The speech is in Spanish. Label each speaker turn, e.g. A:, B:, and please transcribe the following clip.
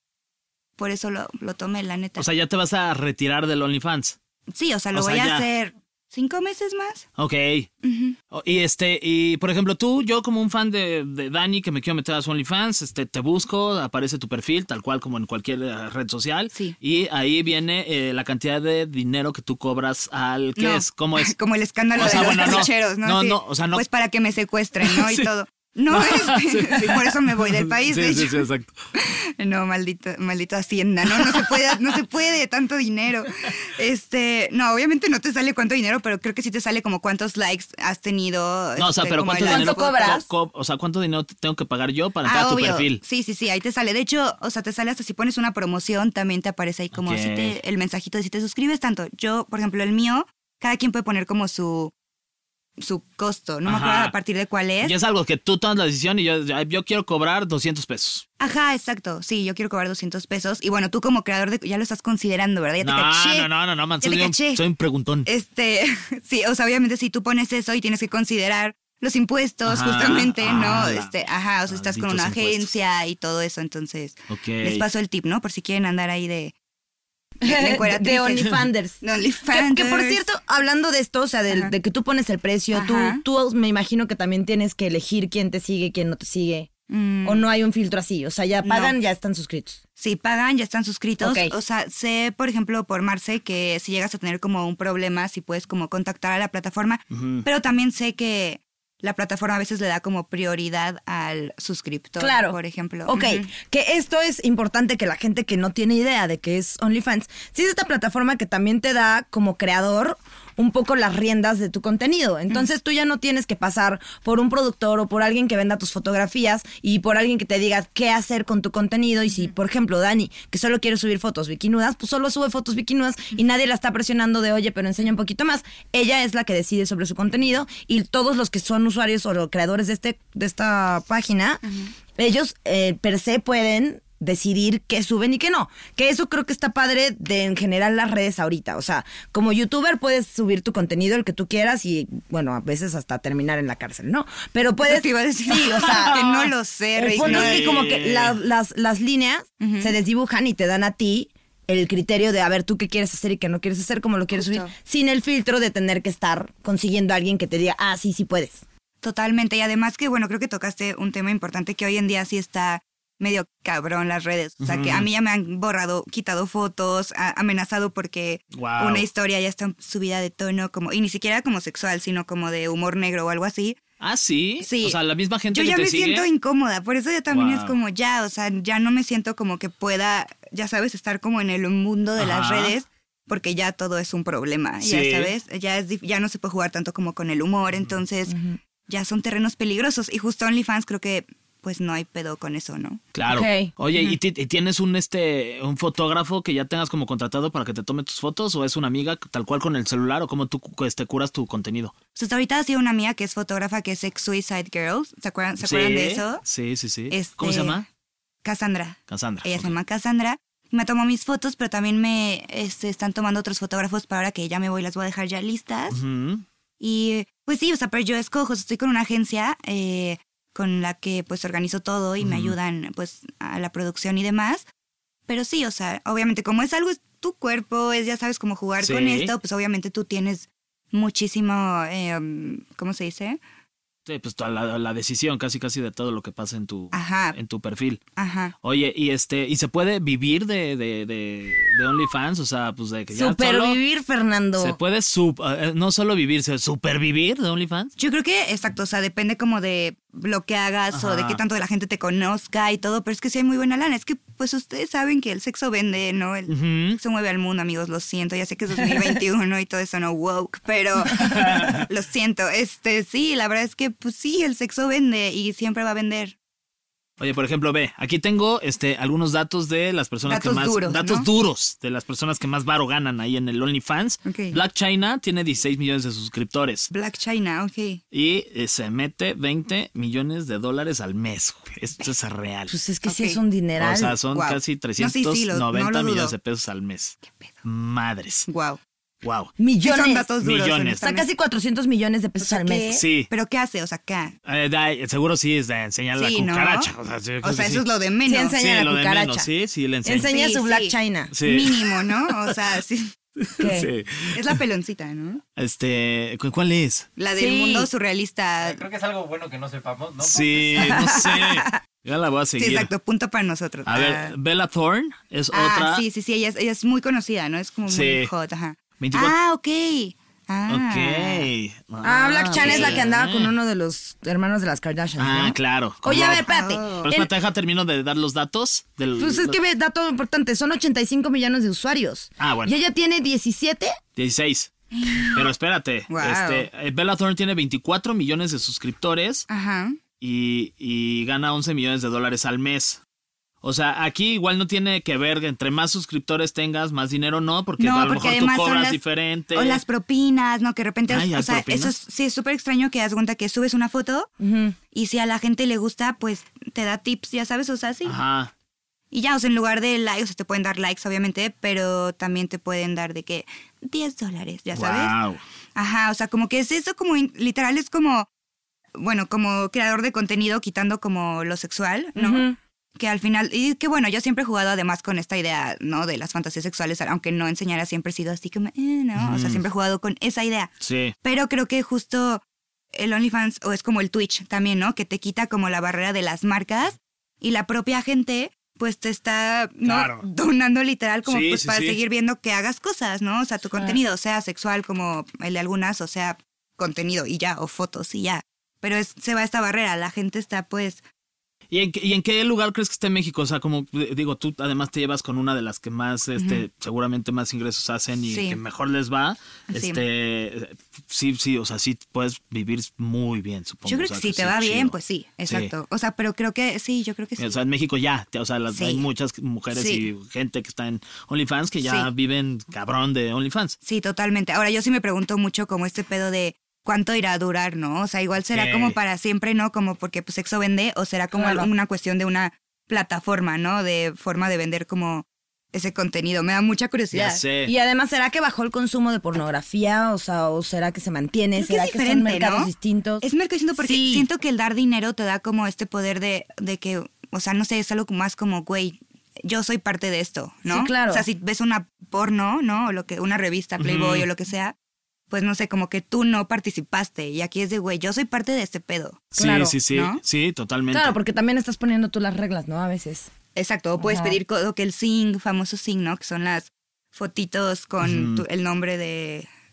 A: por eso lo, lo tomé, la neta.
B: O sea, ya te vas a retirar del OnlyFans.
A: Sí, o sea, lo voy a hacer cinco meses más.
B: Ok. Y este, y por ejemplo, tú, yo como un fan de, de, Dani que me quiero meter a su OnlyFans, este, te busco, aparece tu perfil, tal cual como en cualquier eh, red social.
A: Sí.
B: Y ahí viene eh, la cantidad de dinero que tú cobras al ¿qué es? ¿Cómo es?
A: Como el escándalo de los no, ¿no?
B: No, no, o sea, no.
A: Pues para que me secuestren, ¿no? Y todo. No, es, por eso me voy del país.
B: Sí, sí, sí, exacto.
A: No, maldito, maldito Hacienda, ¿no? No se puede, no se puede tanto dinero. Este, no, obviamente no te sale cuánto dinero, pero creo que sí te sale como cuántos likes has tenido.
B: No, o sea,
A: este,
B: pero cuánto dinero cobras. o sea, cuánto dinero tengo que pagar yo para entrar
A: ah,
B: a tu
A: obvio.
B: perfil.
A: Sí, sí, sí, ahí te sale. De hecho, o sea, te sale hasta si pones una promoción, también te aparece ahí como si te, el mensajito de si te suscribes tanto. Yo, por ejemplo, el mío, cada quien puede poner como su su costo, no me acuerdo a partir de cuál es.
B: Y es algo que tú tomas la decisión y yo, yo quiero cobrar 200 pesos.
A: Ajá, exacto. Sí, yo quiero cobrar 200 pesos. Y bueno, tú como creador de... Ya lo estás considerando, ¿verdad? Ya te
B: No,
A: caché.
B: no, no, no, no, man, soy, un, soy un preguntón.
A: Este, sí, o sea, obviamente si tú pones eso y tienes que considerar los impuestos,
B: Ajá.
A: justamente, ¿no? Este, ajá, o sea, estás con una
B: impuestos.
A: agencia y todo eso, entonces
B: Ok.
A: les paso el tip, ¿no? Por si quieren andar ahí de... de
C: de. OnlyFanders.
A: De
C: Que, por cierto, hablando de esto, o sea, de, que tú pones el precio, tú,
A: Ajá.
C: tú me imagino que también tienes que elegir quién te sigue, quién no te sigue.
A: Mm,
C: O no hay un filtro así, o sea, ya
A: No.
C: pagan, ya están suscritos.
A: Sí, pagan, ya están suscritos.
C: Ok.
A: O sea, sé, por ejemplo, por Marce, que si llegas a tener como un problema, si puedes como contactar a la plataforma. Pero también sé que la plataforma a veces le da como prioridad al suscriptor.
C: Claro.
A: Por ejemplo.
C: Ok, que esto es importante que la gente que no tiene idea de que es OnlyFans, sí es esta plataforma que también te da como creador un poco las riendas de tu contenido. Entonces tú ya no tienes que pasar por un productor o por alguien que venda tus fotografías y por alguien que te diga qué hacer con tu contenido. Y si, por ejemplo, Dani, que solo quiere subir fotos bikinudas, pues solo sube fotos bikinudas y nadie la está presionando de, oye, pero enseña un poquito más. Ella es la que decide sobre su contenido y todos los que son usuarios o los creadores de, este, de esta página, ellos eh, per se pueden decidir qué suben y qué no. Que eso creo que está padre de en general las redes ahorita. O sea, como youtuber puedes subir tu contenido, el que tú quieras, y bueno, a veces hasta terminar en la cárcel, ¿no? Pero puedes.
A: Eso te iba a decir.
C: Sí, o sea.
A: que no lo sé,
C: El es que como que la- las, las líneas se desdibujan y te dan a ti el criterio de a ver tú qué quieres hacer y qué no quieres hacer, cómo lo quieres
A: Justo.
C: subir, sin el filtro de tener que estar consiguiendo a alguien que te diga, ah, sí, sí puedes.
A: Totalmente. Y además que, bueno, creo que tocaste un tema importante que hoy en día sí está medio cabrón las redes. O sea, que a mí ya me han borrado, quitado fotos, a- amenazado porque
B: Wow.
A: una historia ya está subida de tono, como, y ni siquiera como sexual, sino como de humor negro o algo así.
B: Ah, sí.
A: Sí.
B: O sea, la misma gente
A: Yo
B: que
A: ya
B: te
A: me
B: sigue.
A: siento incómoda, por eso ya también
B: Wow.
A: es como ya, o sea, ya no me siento como que pueda, ya sabes, estar como en el mundo de las redes, porque ya todo es un problema,
B: Sí.
A: ya sabes, ya, es, dif- ya no se puede jugar tanto como con el humor, entonces ya son terrenos peligrosos. Y justo OnlyFans creo que pues no hay pedo con eso, ¿no?
B: Claro. Oye, ¿y, ti- y tienes un este un fotógrafo que ya tengas como contratado para que te tome tus fotos o es una amiga tal cual con el celular o cómo tú este, curas tu contenido?
A: Pues ahorita ha sido una amiga que es fotógrafa que es ex Suicide Girls. ¿Se acuerdan, ¿se acuerdan
B: Sí,
A: de eso?
B: Sí, sí, sí.
A: Este,
B: ¿Cómo se llama?
A: Cassandra.
B: Cassandra.
A: Ella se llama Cassandra. Me tomó mis fotos, pero también me este, están tomando otros fotógrafos para ahora que ya me voy, las voy a dejar ya listas. Y pues sí, o sea, pero yo escojo, o sea, estoy con una agencia eh, con la que pues organizo todo y me ayudan pues a la producción y demás. Pero sí, o sea, obviamente como es algo, es tu cuerpo, es ya sabes cómo jugar con esto, pues obviamente tú tienes muchísimo, eh, um, ¿cómo se dice?
B: Sí, pues toda la, la decisión casi casi de todo lo que pasa en tu
A: Ajá.
B: en tu perfil.
A: Ajá.
B: Oye, y este, ¿y se puede vivir de, de, de, de OnlyFans? O sea, pues de que ya solo-
C: Supervivir, Fernando.
B: Se puede sup- eh, no solo vivir, se supervivir de OnlyFans.
A: Yo creo que, exacto, o sea, depende como de lo que hagas o de qué tanto la gente te conozca y todo, pero es que sí hay muy buena lana. Es que, pues ustedes saben que el sexo vende, ¿no? El sexo mueve al mundo, amigos, lo siento. Ya sé que es 2021 y todo eso no woke, pero lo siento. Este, sí, la verdad es que, pues sí, el sexo vende y siempre va a vender.
B: Oye, por ejemplo, ve, aquí tengo este algunos datos de las personas
A: Datos
B: que más
A: duros,
B: datos
A: ¿no?
B: duros de las personas que más varo ganan ahí en el OnlyFans. Black China tiene 16 millones de suscriptores
A: Black China, ok.
B: y eh, se mete 20 millones de dólares al mes. güey. Esto es real.
C: Pues es que sí es un dineral.
B: o sea, son
A: Wow.
B: casi
A: No, sí, sí,
B: 390
A: lo- no
B: millones de pesos al mes. Madres.
A: Wow.
B: Wow.
C: millones.
A: son datos duros.
B: Millones.
C: o sea, casi 400 millones de pesos al mes.
B: Sí.
A: ¿Pero qué hace? O sea, ¿qué?
B: Eh, da- seguro sí es de enseñar la
A: Sí, ¿no?
B: cucaracha. O sea,
A: O eso
B: sí.
A: es lo de
C: Sí,
A: menos.
C: enseña
B: Sí,
C: la
B: lo de
C: cucaracha.
B: menos, sí, sí, le enseña.
C: Enseña
A: Sí,
C: su Black
A: sí.
C: China.
B: Sí.
A: Mínimo, ¿no? O sea, sí.
C: ¿Qué?
B: Sí.
A: Es la peloncita, ¿no?
B: Este, ¿cu- ¿cuál es?
A: La del
C: Sí.
A: mundo surrealista.
D: Creo que es algo bueno que no sepamos, ¿no?
B: Sí, no sé. Ya la voy a
A: Sí,
B: seguir.
A: exacto, punto para nosotros.
B: A ver, Bella Thorne es
A: Ah,
B: otra.
A: sí, sí, sí, ella es, ella es muy conocida, ¿no? Es como
B: Sí.
A: muy hot, ajá.
B: 24.
A: Ah, ok. Ah.
B: Ok.
C: Ah, Black Chan es la que andaba con uno de los hermanos de las Kardashians,
B: Ah,
C: ¿no?
B: claro.
C: Oye, a ver, espérate.
A: Oh.
B: Pero espérate, deja termino de dar los datos del.
C: Pues es que ve, dato importante, son 85 millones de usuarios.
B: Ah, bueno.
C: Y ella tiene 17.
B: 16. Pero espérate.
A: Wow.
B: Este, eh, Bella Thorne tiene 24 millones de suscriptores
A: Ajá.
B: y, y gana 11 millones de dólares al mes. O sea, aquí igual no tiene que ver entre más suscriptores tengas, más dinero no, porque
A: no,
B: a lo
A: porque
B: mejor tú
A: además
B: cobras
A: las,
B: diferente.
A: O las propinas, ¿no? Que de repente,
B: Ay,
A: o
B: ¿hay
A: sea,
B: propinas?
A: eso es, sí es súper extraño que das cuenta que subes una foto y si a la gente le gusta, pues te da tips, ya sabes, o sea, sí.
B: Ajá.
A: Y ya, o sea, en lugar de likes, o sea, te pueden dar likes, obviamente, pero también te pueden dar de que 10 dólares, ya sabes.
B: Wow.
A: Ajá, o sea, como que es eso, como literal es como, bueno, como creador de contenido quitando como lo sexual, ¿no?
C: Ujú.
A: Que al final, y que bueno, yo siempre he jugado además con esta idea, ¿no? De las fantasías sexuales, aunque no enseñara siempre he sido así como, eh, ¿no? O sea, siempre he jugado con esa idea.
B: Sí.
A: Pero creo que justo el OnlyFans, o es como el Twitch también, ¿no? Que te quita como la barrera de las marcas y la propia gente, pues te está, ¿no?
B: Claro.
A: Donando literal como
B: Sí,
A: pues
B: sí,
A: para
B: sí.
A: seguir viendo que hagas cosas, ¿no? O sea, tu contenido, sea sexual como el de algunas, o sea, contenido y ya, o fotos y ya. Pero es, se va esta barrera, la gente está pues
B: ¿Y en, qué- ¿Y en qué lugar crees que esté México? O sea, como eh, digo, tú además te llevas con una de las que más, este, seguramente más ingresos hacen y
A: Sí.
B: que mejor les va.
A: Sí.
B: Este, sí, sí, o sea, sí puedes vivir muy bien, supongo.
A: Yo creo
B: O sea,
A: que si te va bien, pues sí, exacto. O sea, pero creo que sí, yo creo que sí.
B: O sea, en México ya, o sea, las- hay muchas mujeres y gente que está en OnlyFans que ya viven cabrón de OnlyFans.
A: Sí, totalmente. Ahora yo sí me pregunto mucho como este pedo de cuánto irá a durar, ¿no? O sea, igual será como para siempre, ¿no? Como porque pues sexo vende o será como
C: Claro.
A: una cuestión de una plataforma, ¿no? De forma de vender como ese contenido. Me da mucha curiosidad.
B: Ya sé.
C: Y además, ¿será que bajó el consumo de pornografía? O sea, ¿o será que se mantiene?
A: Creo que
C: ¿Será
A: es
C: que, son mercados
A: ¿no?
C: distintos?
A: Es mercado distinto porque
C: Sí.
A: siento que el dar dinero te da como este poder de, de que, o sea, no sé, es algo más como, güey, yo soy parte de esto, ¿no?
C: Sí, claro.
A: O sea, si ves una porno, ¿no? O lo que, una revista, Playboy o lo que sea, pues no sé, como que tú no participaste. Y aquí es de, güey, yo soy parte de este pedo.
B: Sí,
C: Claro,
B: sí, sí,
A: ¿no?
B: sí, totalmente.
C: Claro, porque también estás poniendo tú las reglas, ¿no? A veces.
A: Exacto, o puedes
C: Ajá.
A: pedir que el sing, famoso sing, ¿no? Que son las fotitos con tu- el nombre de,